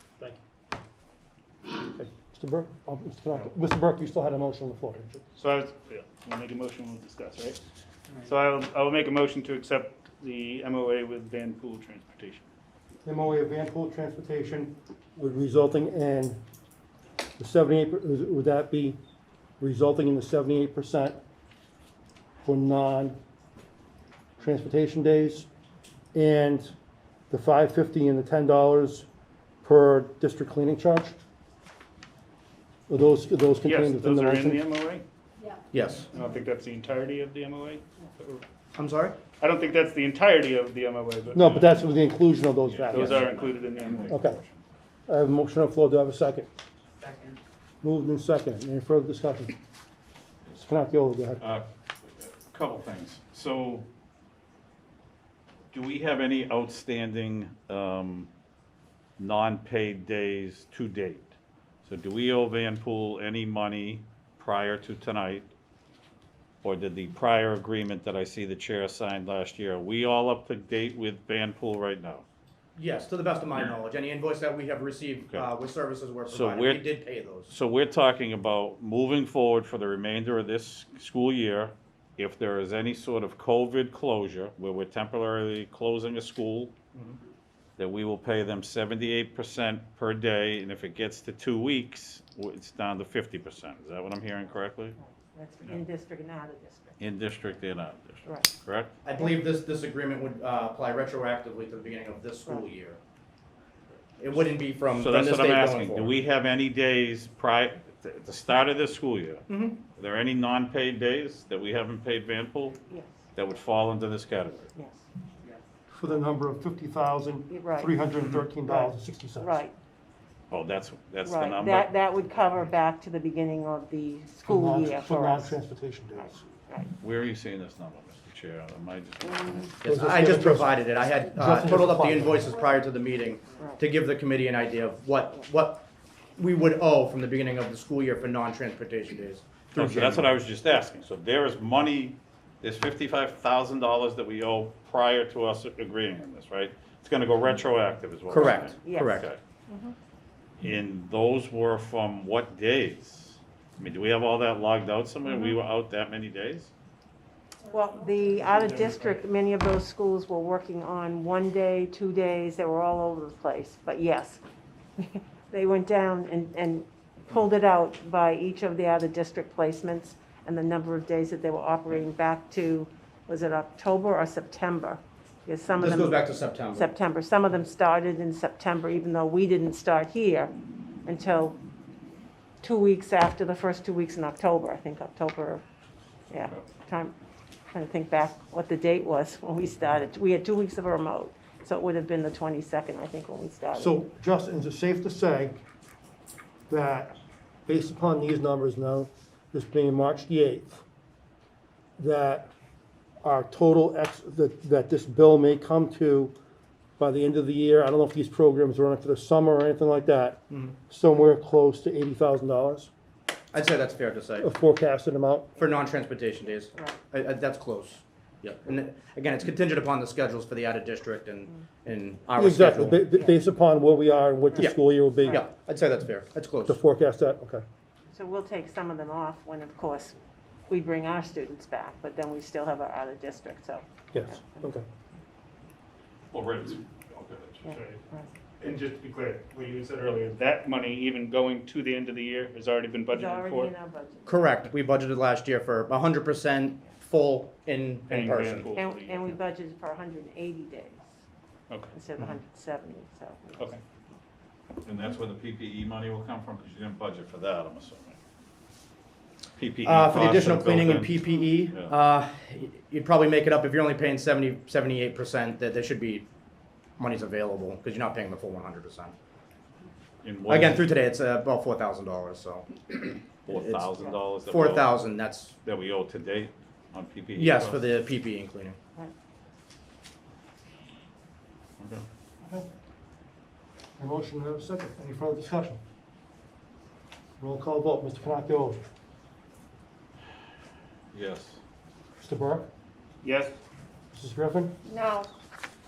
Thank you. Okay, Mr. Burke, oh, Mr. Tanaka. Mr. Burke, you still had a motion on the floor. So I was, yeah, we'll make a motion, we'll discuss, right? So I will, I will make a motion to accept the MOA with Van Pool Transportation. MOA of Van Pool Transportation would resulting in the seventy-eight, per- is- would that be resulting in the seventy-eight percent for non-transportation days? And the five fifty and the ten dollars per district cleaning charge? Are those, are those Yes, contained within those the are motion? in the MOA. Yeah. Yes. I don't think that's the entirety of the MOA. I'm sorry? I don't think that's the entirety of the MOA, but. No, but that's with the inclusion of those values. Those are included in the MOA. Okay. I have a motion on the floor, do I have a second? Second. Moved and second, any further discussion? Mr. Cannapoli, go ahead. Uh, Couple things. So do we have any outstanding um, non-paid days to date? So do we owe Van Pool any money prior to tonight? Or did the prior agreement that I see the chair signed last year, are we all up to date with Van Pool right now? Yes, to the best of my knowledge, any invoice that we have received, Okay. uh, with services were So provided, we're- we did pay those. So we're talking about moving forward for the remainder of this school year, if there is any sort of COVID closure, where we're temporarily closing a school, Mm-hmm. that we will pay them seventy-eight percent per day, and if it gets to two weeks, w- it's down to fifty percent. Is that what I'm hearing correctly? That's in district and out of district. In district and out of Right. district, correct? I believe this, this agreement would, uh, apply retroactively to the beginning of this school Right. year. It wouldn't be from, So from that's this what date I'm going asking. Do forward. we have any days prior, at the start of this school year? Are there any non-paid days that we haven't paid Vanpool Yes, that would fall into this category? yes, For the number of fifty thousand, three hundred and thirteen dollars and sixty cents. right, Oh, that's, that's the right. number? That, that would cover back to the beginning of the school year for us. non-transportation days. Right. Where are you seeing this number, Mr. Chair? Am I just? Yes, I just provided it, I had, uh, Justin, totaled up the just- invoices prior to the meeting Right. to give the committee an idea of what, what we would owe from the beginning of the school year for non-transportation days. through No, Oh, so That's what January. I was just asking. So there is money, there's fifty-five thousand dollars that we owe prior to us agreeing on this, right? It's gonna go retroactive as well. Correct, Yes. correct. Mm-hmm. And those were from what days? I mean, do we have all that logged out somewhere? Mm-hmm. We were out that many days? Well, the out of district, many of those schools were working on one day, two days, they were all over the place, but yes. They went down and, and pulled it out by each of the out of district placements and the number of days that they were operating back to, was it October or September? Because some This of them. goes back to September. September. Some of them started in September, even though we didn't start here until two weeks after the first two weeks in October, I think October, yeah, time, trying to think back what the date was when we started. We had two weeks of a remote, so it would have been the 22nd, I think, when we started. So, Justin, is it safe to say that, based upon these numbers now, this being March the eighth, that our total ex, that, that this bill may come to by the end of the year, I don't know if these programs run into the summer or anything like that, Mm-hmm. somewhere close to eighty thousand dollars, I'd say that's fair to say, a forecasted amount? for non-transportation days. Right. I- I- That's close. Yep. And then, again, it's contingent upon the schedules for the out-of-district and, and our Exactly, schedule. ba- ba- based upon where we are and what the Yeah. school year will be, Yeah, I'd say that's fair. That's close. to forecast that, okay. So we'll take some of them off when, of course, we bring our students back, but then we still have our out-of-district, so. Yes, okay. Well, right. yeah, Sorry. right. And just to be clear, what you said earlier, that money, even going to the end of the year, has already been It's budgeted already in for. our budget. Correct. We budgeted last year for hundred percent full in, in paying Van person. Pool for And, the year. and we budgeted for 180 days Okay, instead of 170, so. okay. And that's where the PPE money will come from, because you didn't budget for that, I'm assuming. Uh, for PPE costs the are additional cleaning and built in. PPE, Yeah. uh, y- you'd probably make it up if you're only paying 70 78 percent, that there should be monies available, because you're not paying the full one hundred percent. And what is Again, it? through today, it's uh, about four thousand dollars, so Four thousand dollars? four thousand, that's, That we owe to date on E? PPE? yes, for costs? the E PPE and cleaning. Okay. A motion, and a second. Any further discussion? Roll call vote, Mr. Pinocchio. Yes. Mr. Burke? Yes? Mrs. Griffin? No,